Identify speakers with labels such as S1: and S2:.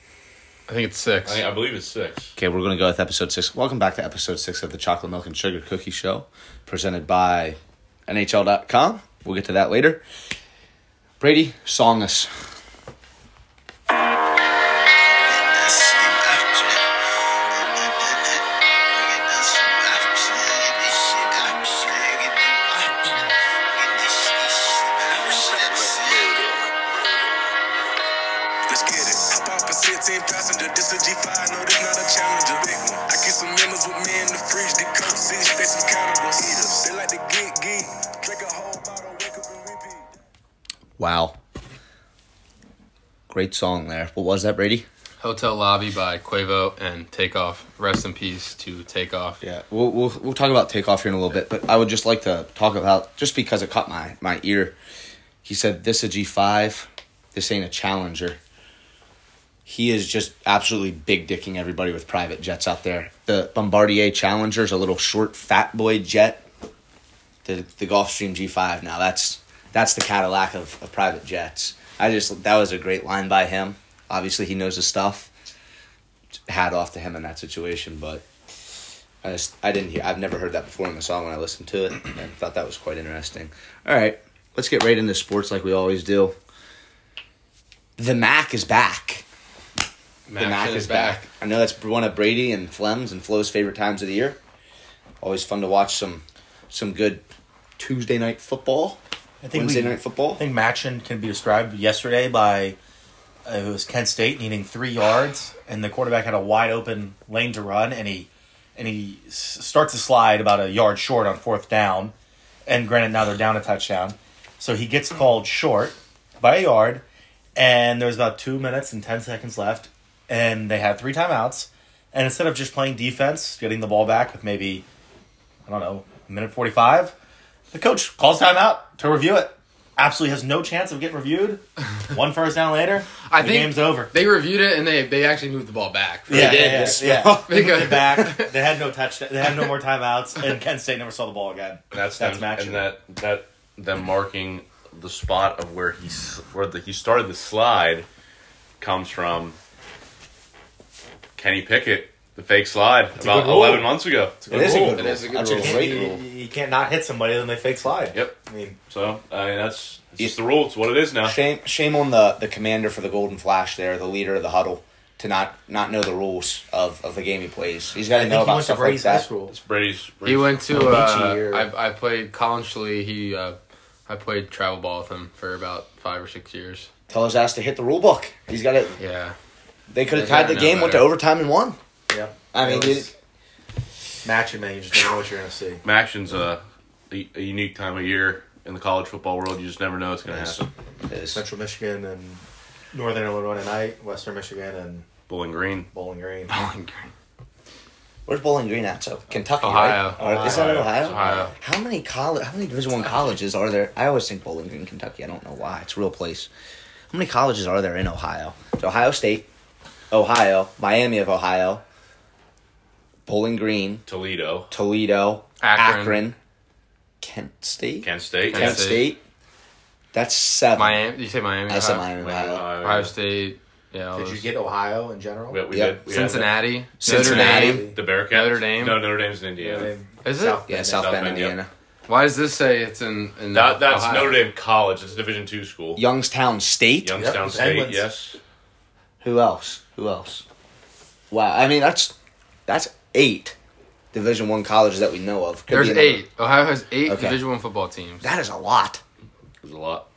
S1: I think it's six.
S2: I, I believe it's six.
S3: Okay, we're going to go with episode six. Welcome back to episode six of the Chocolate Milk and Sugar Cookie Show, presented by NHL.com. We'll get to that later. Brady, song us.
S4: Let's get it. Hop off a 16 passenger. This a G5. No, this not a challenger. Big one. I get some members with me in the fridge. The coat seats, they some cannibals. They like to get geek. Drink a whole bottle, wake up and repeat.
S3: Wow. Great song there. What was that, Brady?
S1: Hotel Lobby by Quavo and Takeoff. Rest in peace to Takeoff.
S3: Yeah, we'll, we'll we'll talk about takeoff here in a little bit, but I would just like to talk about just because it caught my my ear. He said, "This a G five, this ain't a Challenger." He is just absolutely big dicking everybody with private jets out there. The Bombardier Challenger is a little short fat boy jet. The the Gulfstream G five now that's that's the Cadillac of, of private jets. I just that was a great line by him. Obviously, he knows his stuff. Hat off to him in that situation, but I just I didn't hear I've never heard that before in the song when I listened to it and thought that was quite interesting. All right, let's get right into sports like we always do. The Mac is back. The Mac is back. I know that's one of Brady and Flem's and Flo's favorite times of the year. Always fun to watch some some good Tuesday night football.
S5: I think
S3: Wednesday
S5: we,
S3: night football.
S5: I think Matchin can be described yesterday by uh, it was Kent State needing three yards, and the quarterback had a wide open lane to run, and he and he s- starts the slide about a yard short on fourth down, and granted now they're down a touchdown, so he gets called short by a yard, and there was about two minutes and ten seconds left, and they had three timeouts, and instead of just playing defense, getting the ball back with maybe I don't know a minute forty five. The coach calls timeout to review it. Absolutely has no chance of getting reviewed. One first down later,
S1: I
S5: the
S1: think
S5: game's over.
S1: They reviewed it and they, they actually moved the ball back.
S5: yeah,
S3: did.
S5: yeah,
S3: They
S5: yeah.
S3: smelled.
S5: They
S1: They
S5: moved
S1: got-
S5: it back. They had no touchdown. They had no more timeouts, and Kent State never saw the ball again.
S2: And that's
S5: that's
S2: them,
S5: matching.
S2: And that that them marking the spot of where he s- where the, he started the slide comes from Kenny Pickett, the fake slide about
S1: good rule.
S2: eleven months ago.
S3: It is a good
S1: It
S3: rule.
S1: is a good
S3: That's
S1: rule.
S3: a
S5: you,
S3: great rule.
S5: you- you can't not hit somebody, then they fake slide.
S2: Yep.
S5: I mean,
S2: So I mean that's it's
S3: You-
S2: just the rule. It's what it is now.
S3: Shame, shame on the, the commander for the Golden Flash there, the leader of the huddle, to not, not know the rules of, of the game he plays. He's got to
S5: I
S3: know
S5: think he
S3: about
S5: wants to
S3: stuff like
S5: raise
S3: that.
S5: this rule.
S2: It's Brady's.
S1: He
S2: Brady's
S1: went to.
S3: Beachy
S1: Uh,
S3: or-
S1: I I played Colin Schley. He uh, I played travel ball with him for about five or six years.
S3: Tell his ass to hit the rule book. He's got to.
S1: Yeah,
S3: They could have
S1: Yeah,
S3: tied the
S1: no
S3: game, went to
S1: matter.
S3: overtime and won.
S5: Yeah.
S3: I mean,
S5: It was
S3: it-
S5: matching man, you just don't know what you're gonna see.
S2: Maction's a, a a unique time of year in the college football world. You just never know what's going to happen.
S3: It's-
S5: Central Michigan and Northern Illinois tonight. Western Michigan and
S2: Bowling Green.
S5: Bowling Green.
S3: Where's Bowling Green at? So Kentucky,
S1: Ohio.
S3: right? Or- Is that in Ohio?
S2: Ohio. Ohio.
S3: How many college? How many Division One colleges are there? I always think Bowling Green, Kentucky. I don't know why. It's a real place. How many colleges are there in Ohio? It's Ohio State, Ohio, Miami of Ohio, Bowling Green,
S2: Toledo,
S3: Toledo, Akron,
S1: Akron.
S3: Kent State, Kent,
S2: Kent State,
S1: Kent
S3: State.
S1: State.
S3: That's seven.
S1: Miami. You say Miami?
S3: I said
S1: Ohio-
S3: Miami.
S2: Wait, uh,
S3: Ohio.
S2: Ohio.
S1: Ohio State. Yeah. all
S5: Did you
S1: those-
S5: get Ohio in general?
S2: We, we
S3: Yep.
S2: did. We had
S1: Cincinnati?
S3: Cincinnati.
S1: Notre Dame.
S2: that. The Bearcats.
S1: Notre Dame.
S2: No, Notre Dame's in Indiana.
S1: Is it?
S5: South
S3: Yeah,
S5: Bend.
S3: South,
S2: South
S3: Bend,
S2: Bend, yep.
S3: Indiana.
S1: Why does this say it's in? in
S2: That, that's
S1: Ohio?
S2: Notre Dame College. It's a Division two school.
S3: Youngstown State.
S2: Youngstown
S5: Yep,
S2: State.
S5: Penguins.
S2: Yes.
S3: Who else? Who else? Wow, I mean that's that's eight Division One colleges that we know of. Could
S1: There's
S3: be another-
S1: eight. Ohio has eight
S3: Okay.
S1: Division One football teams.
S3: That is a lot.
S2: There's a lot.